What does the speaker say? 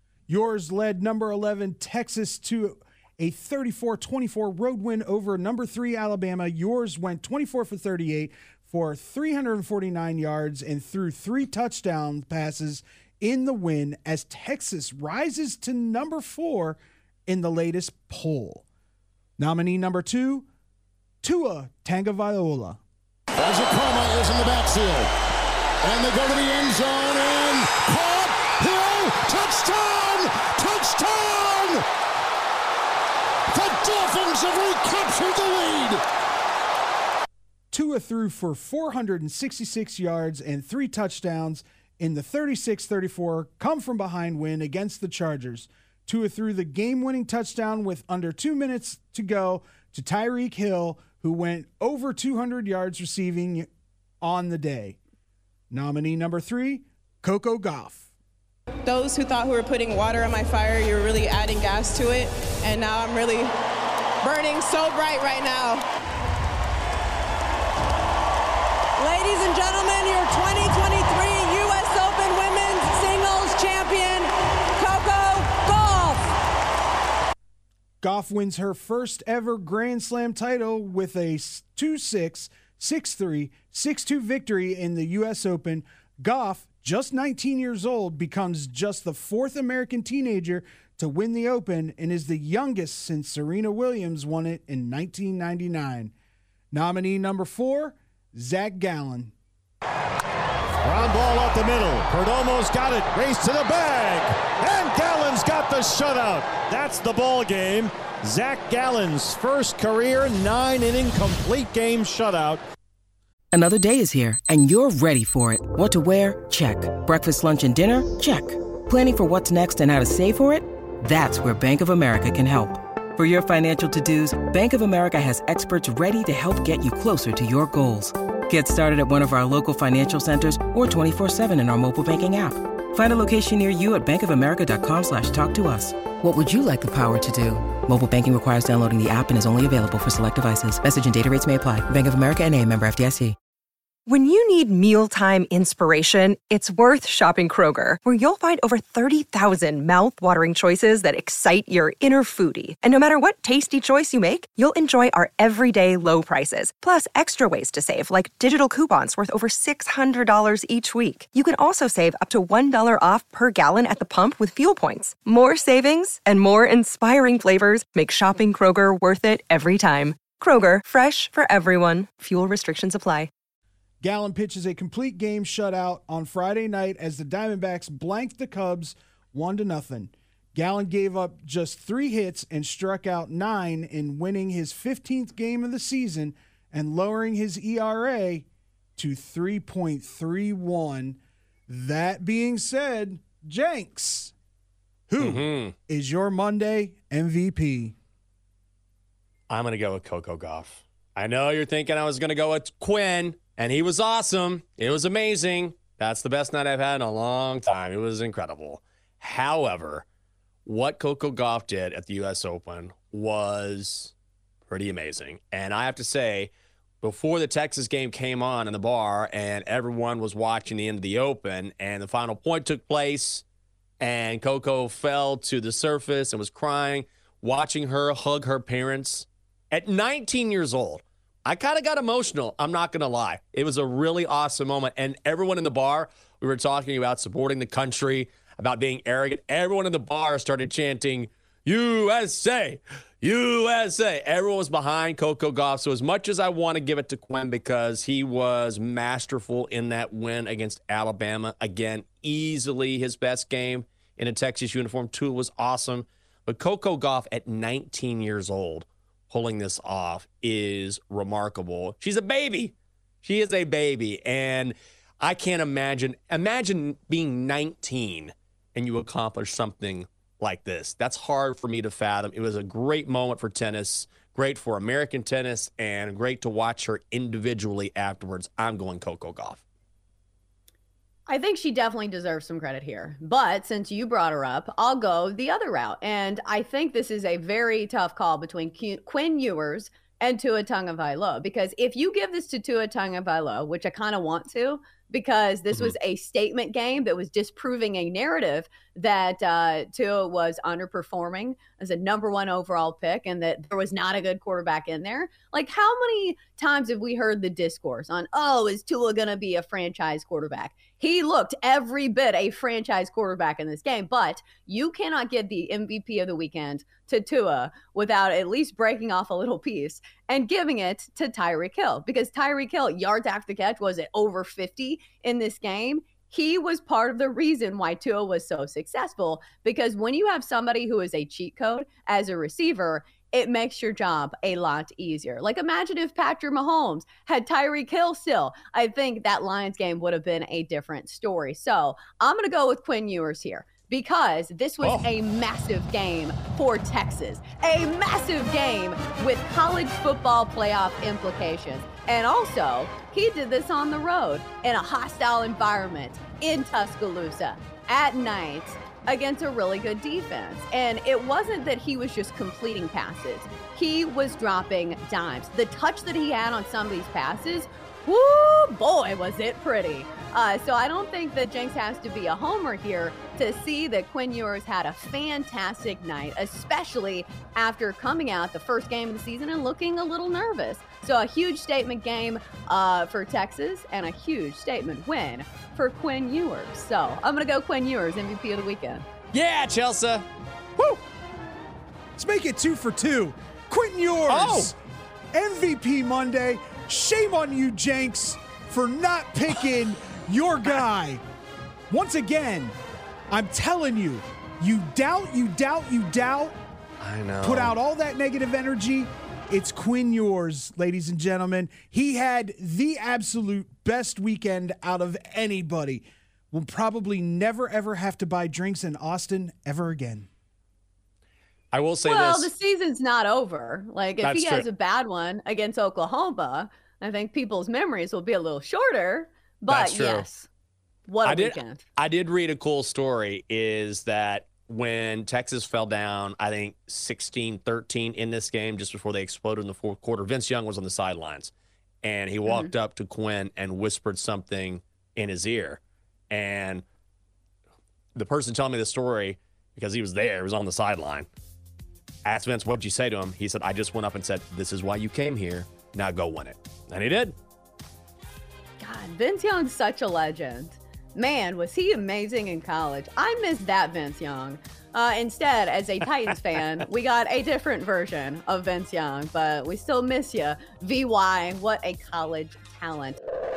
Ewers led number 11 Texas to a 34-24 road win over number 3 Alabama. Ewers went 24 for 38 for 349 yards and threw three touchdown passes in the win as Texas rises to number 4 in the latest poll. Nominee number 2, Tua Tagovailoa. As Akoma is in the backfield. And they go to the end zone and caught. Hill, touchdown! Touchdown! Dolphins have recaptured the lead. Tua threw for 466 yards and three touchdowns in the 36 34 come from behind win against the Chargers. Tua threw the game winning touchdown with under two minutes to go to Tyreek Hill, who went over 200 yards receiving on the day. Nominee number three, Coco Gauff. Those who thought who were putting water on my fire, you're really adding gas to it. And now I'm really burning so bright right now. Ladies and gentlemen, your 2023 U.S. Open Women's Singles Champion, Coco Gauff. Gauff wins her first ever Grand Slam title with a 2 6, 6 3, 6 2 victory in the U.S. Open. Gauff, just 19 years old, becomes just the fourth American teenager to win the Open and is the youngest since Serena Williams won it in 1999. Nominee number four, Zach Gallen. Ground ball up the middle. Perdomo's got it. Race to the bag. And Gallen's got the shutout. That's the ball game. Zach Gallen's first career nine inning complete game shutout. Another day is here, and you're ready for it. What to wear? Check. Breakfast, lunch, and dinner? Check. Planning for what's next and how to save for it? That's where Bank of America can help. For your financial to dos, Bank of America has experts ready to help get you closer to your goals. Get started at one of our local financial centers or 24-7 in our mobile banking app. Find a location near you at bankofamerica.com slash talk to us. What would you like the power to do? Mobile banking requires downloading the app and is only available for select devices. Message and data rates may apply. Bank of America and a member FDIC. When you need mealtime inspiration, it's worth shopping Kroger, where you'll find over 30,000 mouthwatering choices that excite your inner foodie. And no matter what tasty choice you make, you'll enjoy our everyday low prices, plus extra ways to save, like digital coupons worth over $600 each week. You can also save up to $1 off per gallon at the pump with fuel points. More savings and more inspiring flavors make shopping Kroger worth it every time. Kroger, fresh for everyone. Fuel restrictions apply. Gallen pitches a complete game shutout on Friday night as the Diamondbacks blanked the Cubs one to nothing. Gallen gave up just three hits and struck out nine in winning his 15th game of the season and lowering his ERA to 3.31. That being said, Jenks, who is Mhm. your Monday MVP? I'm going to go with Coco Gauff. I know you're thinking I was going to go with Quinn, and he was awesome. It was amazing. That's the best night I've had in a long time. It was incredible. However, what Coco Gauff did at the U.S. Open was pretty amazing. And I have to say, before the Texas game came on in the bar and everyone was watching the end of the Open and the final point took place and Coco fell to the surface and was crying, watching her hug her parents at 19 years old. I kind of got emotional. I'm not going to lie. It was a really awesome moment. And everyone in the bar, we were talking about supporting the country, about being arrogant. Everyone in the bar started chanting, USA, USA. Everyone was behind Coco Gauff. So, as much as I want to give it to Quinn because he was masterful in that win against Alabama, again, easily his best game in a Texas uniform. Tua was awesome. But Coco Gauff at 19 years old, pulling this off is remarkable. She's a baby. She is a baby. And I can't imagine, imagine being 19 and you accomplish something like this. That's hard for me to fathom. It was a great moment for tennis, great for American tennis, and great to watch her individually afterwards. I'm going Coco Gauff. I think she definitely deserves some credit here. But since you brought her up, I'll go the other route. And I think this is a very tough call between Qu- Quinn Ewers and Tua Tagovailoa because if you give this to Tua Tagovailoa, which I kind of want to, because this was a statement game that was disproving a narrative that uh, Tua was underperforming as a number one overall pick and that there was not a good quarterback in there. Like, how many times have we heard the discourse on, oh, is Tua going to be a franchise quarterback? He looked every bit a franchise quarterback in this game, but you cannot give the MVP of the weekend to Tua without at least breaking off a little piece and giving it to Tyreek Hill because Tyreek Hill, yards after catch, was it over 50 in this game? He was part of the reason why Tua was so successful because when you have somebody who is a cheat code as a receiver, it makes your job a lot easier. Like imagine if Patrick Mahomes had Tyreek Hill still. I think that Lions game would have been a different story. So I'm going to go with Quinn Ewers here because this was Oh. a massive game for Texas, a massive game with college football playoff implications. And also, he did this on the road in a hostile environment in Tuscaloosa at night against a really good defense. And it wasn't that he was just completing passes, he was dropping dimes. The touch that he had on some of these passes, whoo, boy, was it pretty. Uh, so I don't think that Jenks has to be a homer here to see that Quinn Ewers had a fantastic night, especially after coming out the first game of the season and looking a little nervous. So a huge statement game uh, for Texas and a huge statement win for Quinn Ewers. So I'm going to go Quinn Ewers, MVP of the weekend. Yeah, Chelsa. Woo! Let's make it two for two. Quinn Ewers, Oh. MVP Monday. Shame on you, Jenks, for not picking your guy. Once again, I'm telling you, you doubt, you doubt, you doubt. I know. Put out all that negative energy. It's Quinn Ewers, ladies and gentlemen. He had the absolute best weekend out of anybody. Will probably never ever have to buy drinks in Austin ever again. I will say this. well, this. the season's not over. Like if That's he has true. a bad one against Oklahoma, I think people's memories will be a little shorter. But That's true. yes, what a I did. weekend. I did read a cool story. Is that when Texas fell down, I think 16-13 in this game, just before they exploded in the fourth quarter. Vince Young was on the sidelines, and he walked mm-hmm. up to Quinn and whispered something in his ear, and the person telling me the story because he was there, he was on the sideline. Asked Vince, "What'd you say to him?" He said, "I just went up and said, this is why you came here. Now go win it," and he did. God, Vince Young's such a legend. Man, was he amazing in college. I miss that Vince Young. Uh, instead, as a Titans fan, we got a different version of Vince Young, but we still miss you. VY, what a college talent.